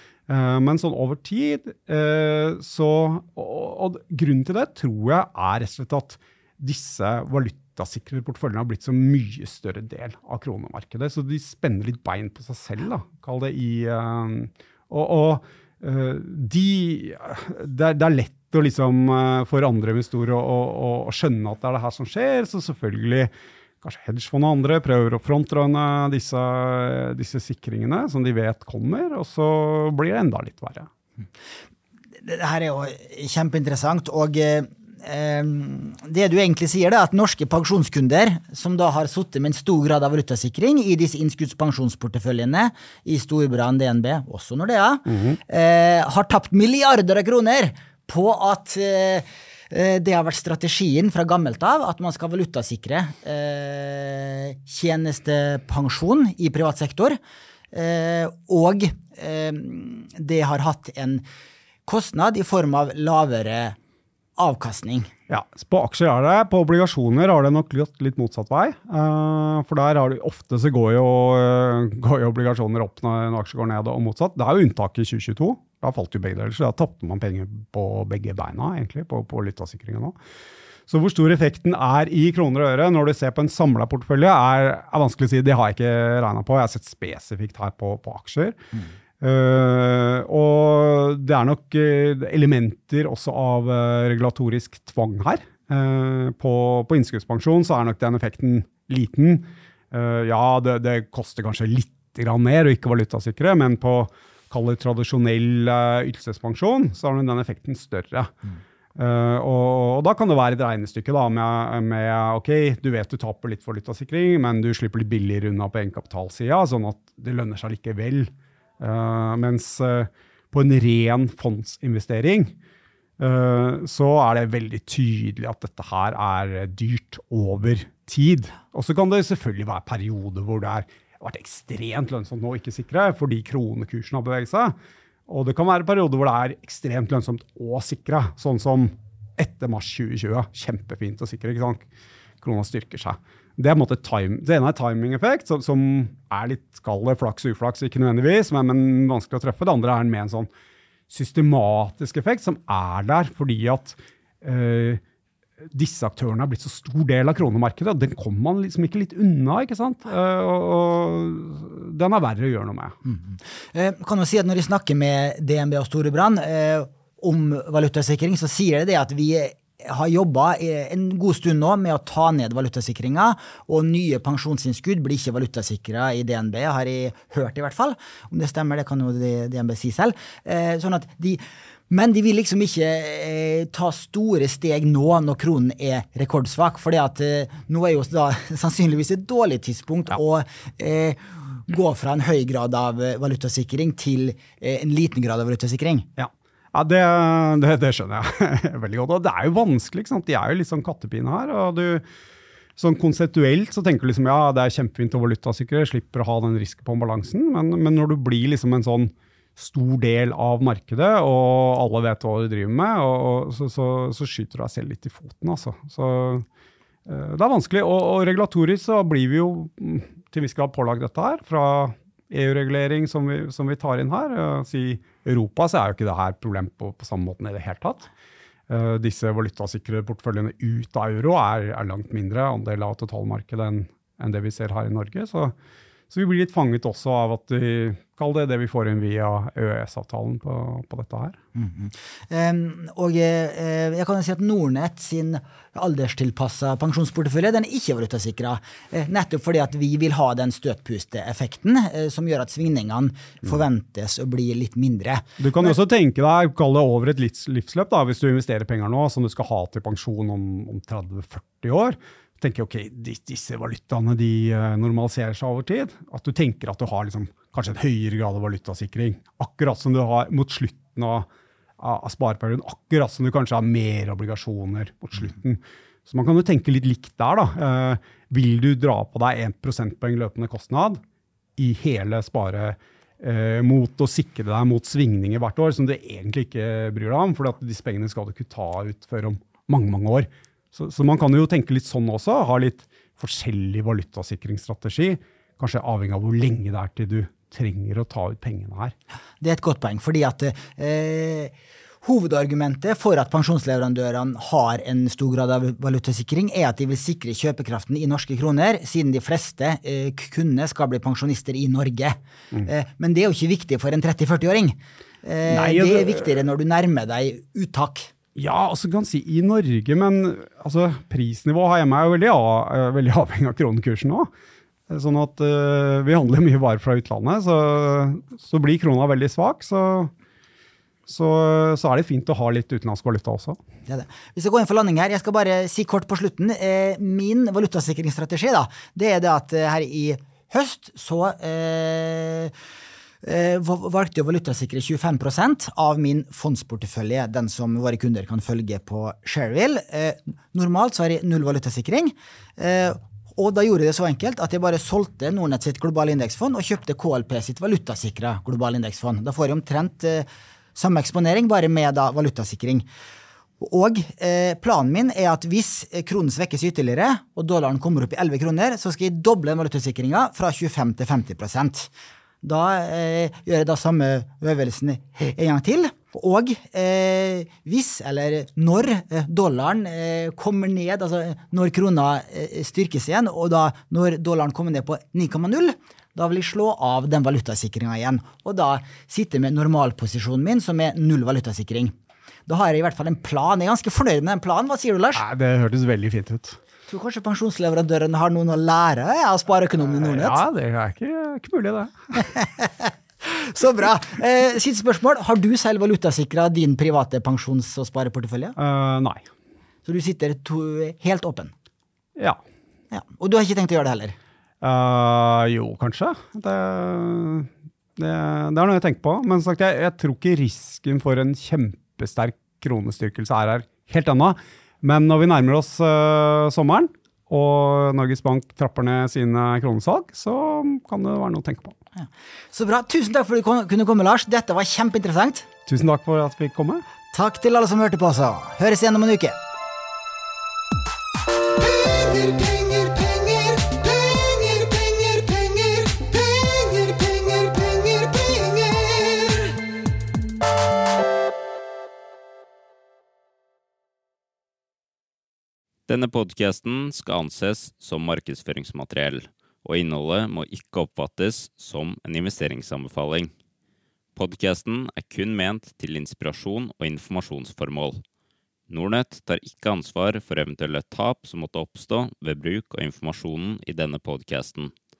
Eh, men sånn over tid eh, så og, grunnen til det tror jeg er rett og slett at disse valutasikre porteføljene har blitt så mye større del av kronemarkedet. Så de spenner litt bein på seg selv, da, kall det i uh, Og, og de det er, lett å liksom, for andre investorer å, å, å, skjønne at det er det her som skjer, så selvfølgelig kanskje hedgefond og andre prøver å frontrunne disse, disse sikringene som de vet kommer, og så blir det enda litt verre. Det her er jo kjempeinteressant. og eh, det du egentlig sier, er at norske pensjonskunder, som da har sittet med en stor grad av valutasikring i disse innskuddspensjonsporteføljene i Storbrann DNB, også Nordea, mm -hmm. eh, har tapt milliarder av kroner på at eh, Eh, det har vært strategien fra gammelt av at man skal valutasikre eh, tjenestepensjon i privat sektor. Eh, og eh, det har hatt en kostnad i form av lavere avkastning. Ja, På aksjer er det, på obligasjoner har det nok gått litt motsatt vei. Uh, for der har du, ofte så går jo, uh, går jo obligasjoner opp når, en aksjer går ned, og motsatt. Det er jo unntak i 2022. Da falt jo begge deler, så da tapte man penger på begge beina, egentlig, på, på lytteavsikringa nå. Så hvor stor effekten er i kroner og øre når du ser på en samla portefølje, er, er, vanskelig å si. Det har jeg ikke regna på. Jeg har sett spesifikt her på, på aksjer. Mm. Uh, og det er nok uh, elementer også av uh, regulatorisk tvang her. på, på innskuddspensjon så er nok den effekten liten. ja, det, det, koster kanskje litt grann mer å ikke valutasikre, men på kaller tradisjonell uh, ytelsespensjon, så er den effekten større. Mm. Og, og, da kan det være et regnestykke da, med, med, ok, du vet du taper litt for valutasikring, men du slipper litt billigere unna på egenkapitalsida, sånn at det lønner seg likevel. Uh, mens uh, på en ren fondsinvestering så er det veldig tydelig at dette her er dyrt over tid. Og så kan det selvfølgelig være perioder hvor det har vært ekstremt lønnsomt nå å ikke sikre, fordi kronekursen har beveget seg. Og det kan være perioder hvor det er ekstremt lønnsomt å sikre, sånn som etter mars 2020. Kjempefint å sikre. ikke sant? Krona styrker seg. Det, er en time, det ene er timing-effekt, som, som, er litt kall flaks og uflaks, ikke nødvendigvis, men, men, vanskelig å treffe. Det andre er med en sånn systematisk effekt som er der fordi at øh, disse aktørene har blitt så stor del av kronemarkedet. og Den kommer man liksom ikke litt unna. ikke sant? Uh, og, og, den er verre å gjøre noe med. Mm -hmm. kan jo si at Når de snakker med DNB og Storebrand eh, om valutasikring, så sier de det at vi har jobba en god stund nå med å ta ned valutasikringa, og nye pensjonsinnskudd blir ikke valutasikra i DNB, har jeg hørt i hvert fall. Om det stemmer, det kan jo DNB si selv. sånn at de men de vil liksom ikke eh, ta store steg nå når kronen er rekordsvak. For eh, nå er jo da sannsynligvis et dårlig tidspunkt ja. å eh, gå fra en høy grad av eh, valutasikring til eh, en liten grad av valutasikring. Ja. Ja, det, det, det, skjønner jeg veldig godt. Og det er jo vanskelig. ikke sant? De er jo litt sånn kattepine her. og du, sånn Konseptuelt så tenker du liksom ja, det er kjempefint å valutasikre, slipper å ha den risken på balansen. Men, men, når du blir liksom en sånn stor del av markedet, og alle vet hva du driver med, og, og så, så, så, skyter du deg selv litt i foten. Altså. Så uh, det er vanskelig. Og, og, regulatorisk så blir vi jo mm, til en viss grad pålagt dette her, fra EU-regulering som, som, vi tar inn her. Uh, I Europa så er jo ikke det her problem på, på samme måten i det hele tatt. Uh, disse valutasikre porteføljene ut av euro er, er langt mindre andel av totalmarkedet enn, enn det vi ser her i Norge. Så så vi blir litt fanget også av at vi Kall det det vi får inn via EØS-avtalen på, på, dette her. Mm -hmm. um, og uh, jeg kan jo si at Nordnett sin alderstilpassa pensjonsportefølje den er ikke valutasikra. Uh, nettopp fordi at vi vil ha den støtpusteeffekten uh, som gjør at svingningene forventes å bli litt mindre. Du kan Men, også tenke deg, kall det over et livsløp, da, hvis du investerer penger nå som du skal ha til pensjon om, om 30-40 år tenker ok, disse valutaene de eh, normaliserer seg over tid. At du tenker at du har liksom, kanskje en høyere grad av valutasikring. Akkurat som du har mot slutten av, av spareperioden. Akkurat som du kanskje har mer obligasjoner mot slutten. Så man kan jo tenke litt likt der. da. Eh, vil du dra på deg 1 prosentpoeng løpende kostnad i hele spare eh, mot å sikre deg mot svingninger hvert år, som du egentlig ikke bryr deg om, for disse pengene skal du ikke ta ut før om mange mange år. Så, så, man kan jo tenke litt sånn også, ha litt forskjellig valutasikringsstrategi. Kanskje avhengig av hvor lenge det er til du trenger å ta ut pengene her. Det er et godt poeng, fordi at eh, Hovedargumentet for at pensjonsleverandørene har en stor grad av valutasikring, er at de vil sikre kjøpekraften i norske kroner, siden de fleste eh, kundene skal bli pensjonister i Norge. Mm. Eh, men det er jo ikke viktig for en 30-40-åring. Eh, det er viktigere når du nærmer deg uttak. Ja, altså kan si i Norge, men altså, prisnivået her hjemme er jo veldig, av, veldig avhengig av kronekursen nå. Sånn at uh, vi handler mye varer fra utlandet, så, så blir krona veldig svak. Så, så, så, er det fint å ha litt utenlandsk valuta også. Det det. Vi skal gå inn for landing her. Jeg skal bare si kort på slutten. Eh, min valutasikringsstrategi da, det er det at eh, her i høst så eh, eh valgte jeg å valutasikre 25% av min fondsportefølje, den som våre kunder kan følge på Shareville. Eh, normalt så har jeg null valutasikring. Eh, og da gjorde jeg det så enkelt at jeg bare solgte Nordnett sitt globale indeksfond og kjøpte KLP sitt valutasikra globale indeksfond. Da får jeg omtrent eh, samme eksponering, bare med da valutasikring. Og eh, planen min er at hvis kronen svekkes ytterligere, og dollaren kommer opp i 11 kroner, så skal jeg doble valutasikringa fra 25 til 50 Da eh, gjør jeg da samme øvelsen en gang til. Og eh, hvis, eller når, eh, dollaren eh, kommer ned, altså når krona eh, styrkes igjen, og da når dollaren kommer ned på 9,0, da vil jeg slå av den valutasikringa igjen. Og da sitte med normalposisjonen min, som er null valutasikring. Da har jeg i hvert fall en plan. Jeg er ganske fornøyd med den planen. Hva sier du, Lars? Nei, det hørtes veldig fint ut. Tror kanskje pensjonsleverandøren har noen å lære av spareøkonomen i Nordnett? Ja, det er ikke, ikke mulig, det. Så bra. Eh, Siste spørsmål. Har du selv valutasikra din private pensjons- og spareportefølje? Uh, nei. Så du sitter to, helt åpen? Ja. ja. Og du har ikke tenkt å gjøre det heller? Uh, jo, kanskje. Det, det, det, er noe jeg tenker på. Men sagt, jeg, jeg, tror ikke risken for en kjempesterk kronestyrkelse er her helt ennå. Men når vi nærmer oss uh, sommeren, og Norges Bank trapper ned sine kronesalg, så kan det være noe å tenke på. Ja. Så bra. Tusen takk for at du kunne komme, Lars. Dette var kjempeinteressant. Tusen takk for at vi fikk komme. Takk til alle som hørte på også. Høres igjen om en uke. Denne podkasten skal anses som markedsføringsmateriell og innholdet må ikke oppfattes som en investeringsanbefaling. Podkasten er kun ment til inspirasjon og informasjonsformål. Nornett tar ikke ansvar for eventuelle tap som måtte oppstå ved bruk av informasjonen i denne podkasten.